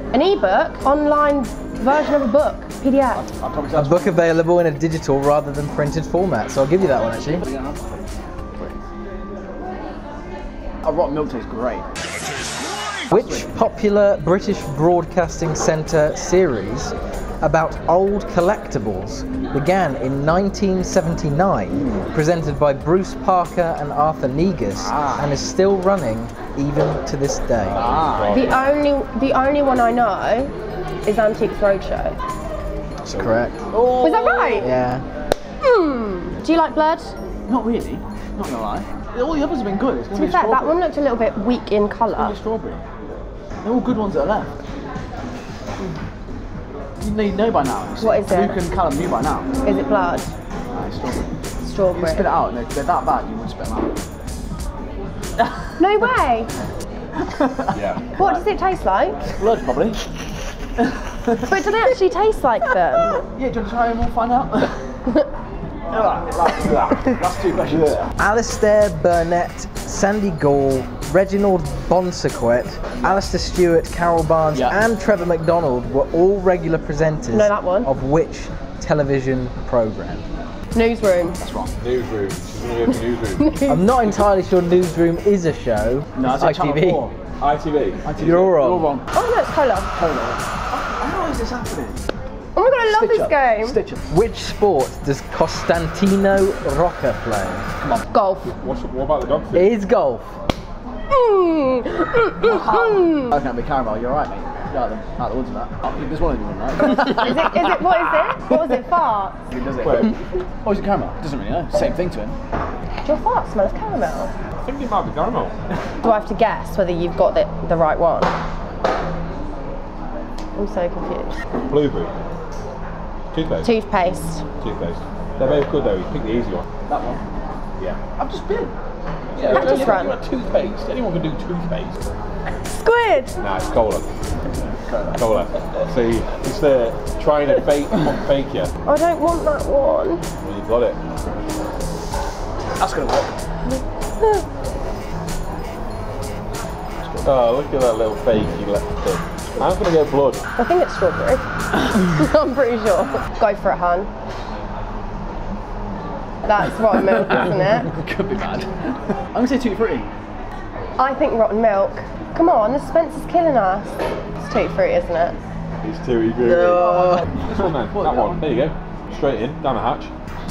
An ebook, online version of a book, PDF. I A book available in a digital rather than printed format. So I'll give you that one actually. A rotten milk tastes great. Which popular British Broadcasting Centre series about old collectibles began in 1979, presented by Bruce Parker and Arthur Negus, and is still running even to this day? The only, the only one I know is Antiques Roadshow. That's correct. Was that right? Yeah. Hmm. Do you like blood? Not really. Not gonna lie. All the others have been good. It's gonna be be fair, that one looked a little bit weak in It's colour. be strawberry. They're all good ones that are left. You know, you know by now. You. What is it? Luke and Callum knew by now. Is it blood? Nah, it's strawberry. You Strawberry. spit it out. They're, they're that bad. You would spit them out. No way. Yeah. What does it taste like? Blood, probably. But do they actually taste like them? Yeah, do you want to try and we'll find out? Last two questions. Alastair Burnet, Sandy Gall, Reginald Bosanquet, Alastair Stewart, Carol Barnes, Yeah. and Trevor McDonald were all regular presenters Know that one. of which television programme? Newsroom. That's wrong. Newsroom. She's gonna newsroom. I'm not entirely sure Newsroom is a show. No, it's that's a ITV. ITV. You're all wrong. You're all wrong. Oh no, it's cola. How is this happening? My god, I love Stitch this up. game. Stitch up. Which sport does Costantino Rocca play? Golf. What's, what about the dog food? It is golf. Mm, mm, mm, mm. Okay, be caramel. You're right, mate. Out of the, out of the woods with that. Oh, There's one of them, right? Is it, is it, what is it? What was it, fart? He does it. Wait. Oh, is it caramel? Doesn't really know. Same thing to him. Does your fart smell of caramel? I think it might be caramel. Do I have to guess whether you've got the, the right one? I'm so confused. Blueberry. Toothpaste. Toothpaste. Toothpaste. They're both good though. You pick the easy one. That one. Yeah. I've just been. Practice run. You want toothpaste. Anyone can do toothpaste. Squid! Nah, it's cola. Cola. See, it's the trying to fake fake you. I don't want that one. Well, you've got it. That's gonna work. Oh, look at that little fake you left in. I'm gonna get blood. I think it's strawberry. I'm pretty sure. Go for it, hun. That's rotten milk, isn't it? Could be bad. I'm gonna say tutti frutti. I think rotten milk. Come on, the Spencer's killing us. It's tutti frutti, isn't it? It's too good. This one then. That one. There you go. Straight in, down the hatch.